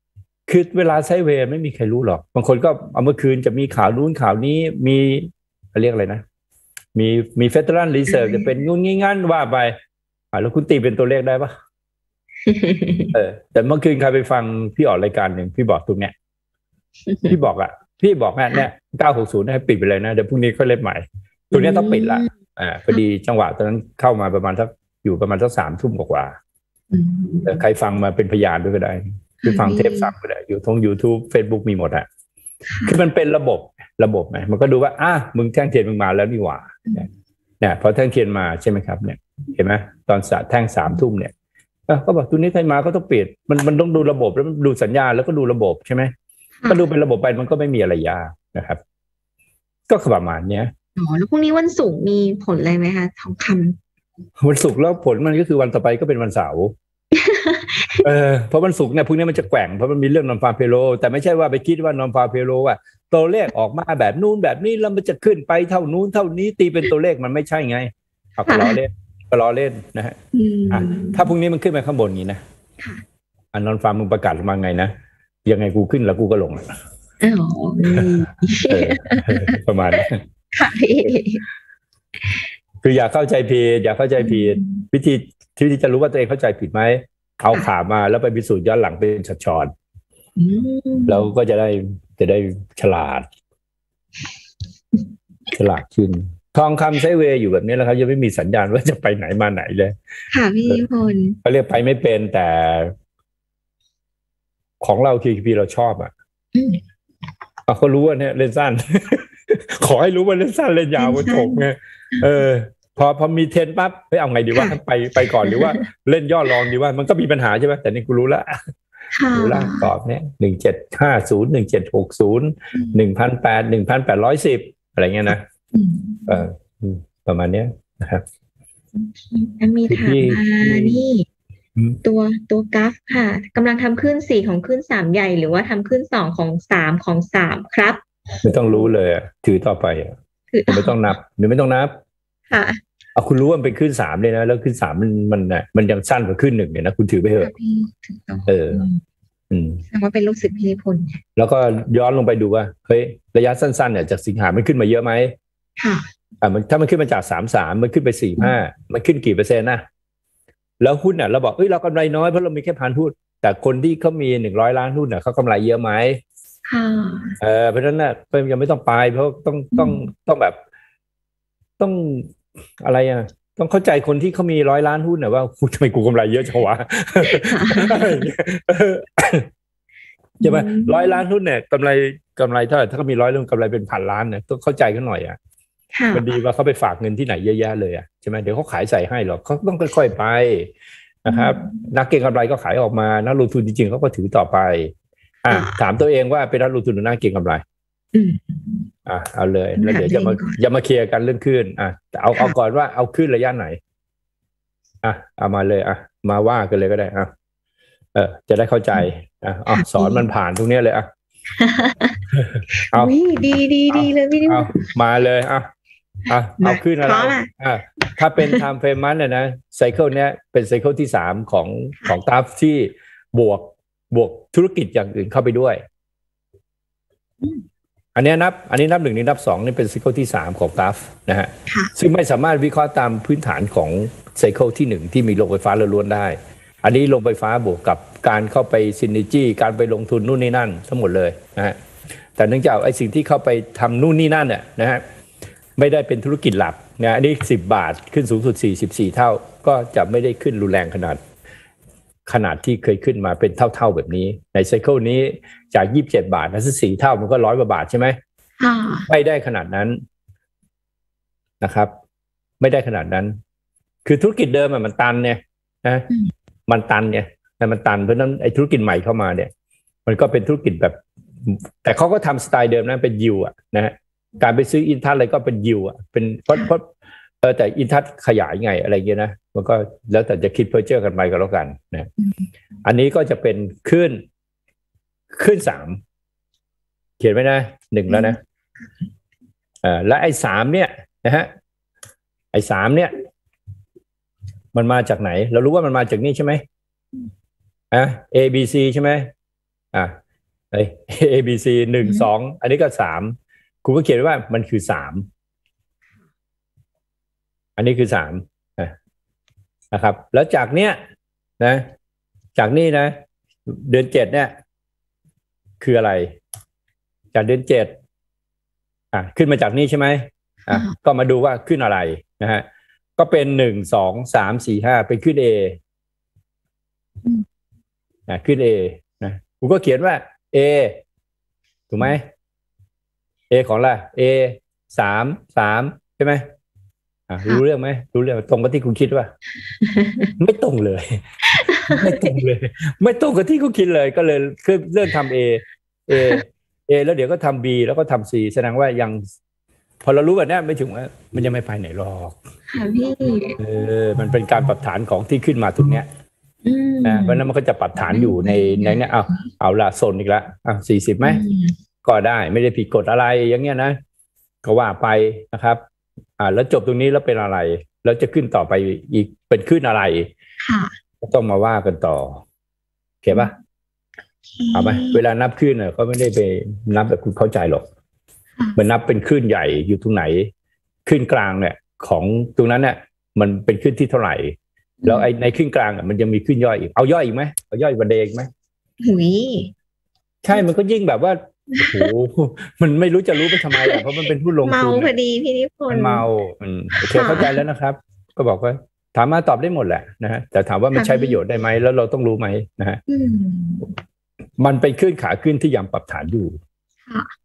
คือเวลาไซด์เวย์ไม่มีใครรู้หรอก บางคนก็เอาเมื่อคืนจะมีข่าวนู้นข่าวนี้มีเรียกอะไรนะ มีมีเฟเดอรัลรีเซิร์ฟจะเป็นงุนงี้งั้นว่าไปอ่าแล้วคุณตีเป็นตัวเลขได้ปะเออ แต่เมื่อคืนใครไปฟังพี่ออกรายการหนึ่งพี่บอกตรงเนี้ยพี่บอกอะพี่บอกอะเนี่ยเก้าหกศูนย์ให้ปิดไปเลยนะเดี๋ยวพรุ่งนี้ค่อยเล่นใหม่ตัวเนี้ยต้องปิดละอ่าพอดีจังหวะตอนนั้นเข้ามาประมาณสักอยู่ประมาณสักสามทุ่มกว่าอืมๆแต่ใครฟังมาเป็นพยานด้วยก็ได้ คือฟังเทปซ้ำก็ได้อยู่ทง YouTube Facebook มีหมดอะคือมันเป็นระบบระบบไงมันก็ดูว่าอะมึงแท่งเทียนมึงมาแล้วนี่หว่าเนี่ยพอแท่งเทียนมาใช่ไหมครับเนี่ย เห็นไหมตอนสะแท่งสามทุ่มเนี่ยเอ้าก็บอกตัวนี้ใครมาก็ต้องเปลี่ยนมันมันต้องดูระบบแล้วมันดูสัญญาณแล้วก็ดูระบบใช่ไหมก็ดูเป็นระบบไปมันก็ไม่มีอะไรยากนะครับ ก็ประมาณเนี้ยอ๋อแล้วพรุ่งนี้วันศุกร์มีผลอะไรไหมคะทองคำวันศุกร์แล้วผลมันก็คือวันต่อไปก็เป็นวันเสาร์ เออเพราะวันศุกร์เนี่ยพวกนี้มันจะแกว่งเพราะมันมีเรื่องนอนฟาเพโล แต่ไม่ใช่ว่าไปคิดว่านอนฟาเพโลอะตัวเลขออกมาแบบนู้นแบบนี้แล้วมันจะขึ้นไปเท่านู้นเท่านี้ตีเป็นตัวเลขมันไม่ใช่ไงเอาก็ล้อเล่นก็ล้อเล่นนะฮะอืมอะถ้าพรุ่งนี้มันขึ้นไปข้างบนอย่างนี้นะค่ะอันนอนฟาร์มมึงประกาศออกมาไงนะยังไงกูขึ้นแล้วกูก็ลงอะอ๋ออืมเออเออประมาณนั้นค่ะพี่คืออย่าเข้าใจผิดอย่าเข้าใจผิดวิธี ที่จะรู้ว่าตัวเองเข้าใจผิดไหมเอาข่าวมาแล้วไปพิสูจน์ย้อนหลังเป็นช็อตๆอืมเราก็จะได้จะได้ฉลาด ฉลาดขึ้นทองคำไซด์เวย์อยู่แบบนี้แล้วครับยังไม่มีสัญญาณว่าจะไปไหนมาไหนเลย ค่ะพี่นิพนธ์เขาเรียกไปไม่เป็นแต่ ของเรา KKP เราชอบอะอืมอะเขารู้ว่าเนี่ยเล่นสั้น ขอให้รู้ว่าเล่นสั้นเล่นยาวเล่มันนสั้จนบไงเออ พอพอมีเทรนด์ปั๊บเฮ้ยเอาไงดีว่าค่ะไปไปก่อนหรือว่าเล่นย่อรองดีว่ามันก็มีปัญหาใช่ไหมแต่นี่กูรู้ละค่ะรู้ละตอบเนี่ยหนึ่งเจ็ดห้าศูนย์หนึ่งเจ็ดหกศูนย์หนึ่งพันแปดหนึ่งพันแปดร้อยสิบอะไรเงี้ยนะอืมเอออืมประมาณเนี้ยนะครับแล้วมีถามพี่มานี่อืมตัวตัวกราฟค่ะกำลังทำขึ้นสี่ของขึ้นสามใหญ่ หรือว่าทำขึ้นสองของสามของสามครับ ไม่ต้องรู้เลยอะถือต่อไปอะคือไม่ต้องนับหรือไม่ต้องนับค่ะ เอาคุณรู้ว่ามันเป็นขึ้นสามเลยนะ แล้วขึ้นสามมันมันน่ะมันยังสั้นกว่าขึ้นหนึ่งเนี่ยนะคุณถือไปเถค่ะอะพี่ถูกต้องเอออืมแสดงว่าเป็นลูกศิษย์พี่นิพนธ์แล้วก็ย้อนลงไปดูว่าเฮ้ยระยะสั้นๆเนี่ยจากสิงหามันขึ้นมาเยอะไหมค่ะอ่ามันถ้ามันขึ้นมาจากสามสามมันขึ้นไปสี่ห้ามันขึ้นกี่เปอร์เซ็นต์นะแล้วหุ้นเนี่ยเราบอกเอ้ยเรากำไรน้อยเพราะเรามีแค่พันหุ้นแต่คนที่เขามีหนึ่งร้อยล้านหุ้นเนี่ยเขากำไรเยอะไหมค่ะเออเพราะฉะนั้นน่ะก็ยังไม่ต้องไปเพราะต้องต้องต้องแบบ ต้อง อะไรอะต้องเข้าใจคนที่เขามีร้อยล้านหุ้นน่ะว่าทำไมกูกำไรเยอะจังวะใช่ไหมร้อยล้านหุ้นเนี่ยกำไรกำไรเท่าไหร่ถ้าเขามีร้อยล้านกำไรเป็นพันล้านเนี่ยต้องเข้าใจกันหน่อยอะค่ะมันดีว่าเขาไปฝากเงินที่ไหนเยอะแยะเลยอะใช่ไหมเดี๋ยวเขาขายใส่ให้หรอกเขาต้องค่อยๆไปนะครับ นักเก็งกำไรก็ขายออกมานักลงทุนจริงๆเขาก็ถือต่อไป อะถามตัวเองว่าเป็นนักลงทุนหรือนักเก็งกำไร อืมอะเอาเลยแล้วเดี๋ยวจะมาถามตัวเองก่อนจะมาเคลียร์กันเรื่องขึ้น อะแต่เอาค่ะเอาก่อนว่าเอาขึ้นระยะไหน อะเอามาเลย อะ มาว่ากันเลยก็ได้อะเออ จะได้เข้าใจอะเอาสอนมันผ่านตรงเนี้ยเลยอะเอาอุ๊ยดีดีดีเลยพี่นิพเอานธ์มาเลยอะอะเอาขึ้นอะไรพร้อมอะอะถ้าเป็น time frame มันเนี่ยนะไซเคิลเนี้ยเป็นไซเคิลที่สามของของกราฟที่บวกบวกธุรกิจอย่างอื่นเข้าไปด้วย อันเนี้ยนับ อันนี้นับหนึ่งนี่นับสองนี่เป็นไซเคิลที่สามของกราฟนะฮะค่ะซึ่งไม่สามารถวิเคราะห์ตามพื้นฐานของไซเคิลที่หนึ่งที่มีโรงไฟฟ้าล้วนๆได้ อันนี้โรงไฟฟ้าบวกกับการเข้าไปซิน e จี้การไปลงทุนนู่นนี่นั่น ทั้งหมดเลยนะฮะ แต่เนื่องจากไอ้สิ่งที่เข้าไปทำนู่นนี่นั่นเนี่ยนะฮะไม่ได้เป็นธุรกิจหลักนะอันนี้สิบบาทขึ้นสูงสุดสี่สิบสี่เท่า ก็จะไม่ได้ขึ้นรุนแรงขนาด ขนาดที่เคยขึ้นมาเป็นเท่า ๆแบบนี้ ในไซเคิลนี้จากยี่สิบเจ็ดบาทนะสี่เท่ามันก็ร้อยกว่าบาทใช่ไหมค่ะไม่ได้ขนาดนั้นนะครับ ไม่ได้ขนาดนั้น คือธุรกิจเดิมอะมันตันเนี่ยนะมันตันเนี่ยนะมันตันเพราะฉะนั้นไอ้ธุรกิจใหม่เข้ามาเนี่ย มันก็เป็นธุรกิจแบบ แต่เขาก็ทำสไตล์เดิมนะเป็นยิวอะนะฮะการไปซื้ออินทัศอะไรก็เป็นยิวอะเป็นเพราะเพราะ เออแต่อินทัศขยายไงอะไรเงี้ยนะมันก็แล้วแต่จะคิดเพอร์เจอร์กันไปก็แล้วกันนะอันนี้ก็จะเป็นขึ้นขึ้นสามเขียนไว้นะหนึ่งแล้วนะเอ่อและไอ้สามเนี่ยนะฮะไอ้สามเนี่ย มันมาจากไหน เรารู้ว่ามันมาจากนี่ใช่ไหมอะ A B C ใช่ไหมอะไอ้ A B C หนึ่งสองอันนี้ก็สามคุณก็เขียนไว้ว่ามันคือสาม อันนี้คือสามนะนะครับ แล้วจากเนี้ยนะ จากนี่นะ เดือนเจ็ดเนี่ย คืออะไร จากเดือนเจ็ดอะขึ้นมาจากนี่ใช่ไหมอะค่ะก็มาดูว่าขึ้นอะไรนะฮะก็เป็นหนึ่งสองสามสี่ห้าเป็นขึ้น A อะขึ้น A นะกูก็เขียนว่า A ถูกไหม A ของอะไร A สามสามใช่ไหมอะค่ะ รู้เรื่องไหมรู้เรื่องตรงกับที่คุณคิดว่า ไม่ตรงเลย ไม่ตรงเลย ไม่ตรงกับที่คุณคิดเลย ก็เลยคือเริ่มทำ A A A แล้วเดี๋ยวก็ทำ B แล้วก็ทำ C แสดงว่ายัง พอเรารู้แบบเนี้ยไม่ถึงว่ามันยังไม่ไปไหนหรอกค่ะพี่เออ มันเป็นการปรับฐานของที่ขึ้นมาตรงเนี้ยอืมนะเพราะฉะนั้นมันก็จะปรับฐานอยู่ในในเนี้ยเอาเอาละโซนอีกละอะสี่สิบไหมอืมก็ได้ไม่ได้ผิดกฎอะไรอย่างเงี้ยนะก็ว่าไปนะครับ อ่า แล้วจบตรงนี้แล้วเป็นอะไร แล้วจะขึ้นต่อไปอีกเป็นขึ้นอะไร ค่ะก็ต้องมาว่ากันต่อโอเคปะเอาไหมเวลานับขึ้นเนี่ยก็ไม่ได้ไปนับแบบคุณเข้าใจหรอกค่ะมันนับเป็นคลื่นใหญ่อยู่ตรงไหนคลื่นกลางเนี่ย ของตรงนั้นเนี่ยมันเป็นคลื่นที่เท่าไหร่ แล้วไอ้ในคลื่นกลางอะมันยังมีคลื่นย่อยอีก เอาย่อยอีกไหมเอาย่อยกว่าเดย์อีกไหมหุยใช่มันก็ยิ่งแบบว่า โอ้โหมันไม่รู้จะรู้ไปทำไมอะเพราะมันเป็นผู้ลงเมาทุนพออะดีพี่นิพนมันธ์เมาอืมโอเคค่ะเข้าใจแล้วนะครับ ก็บอกว่าถามมาตอบได้หมดแหละนะฮะแต่ถามว่ามันค่ะใช้ประโยชน์ได้ไหมแล้วเราต้องรู้ไหมนะฮะอืมมันเป็นขึ้นขาขึ้นที่ยังปรับฐานอยู่ค่ะ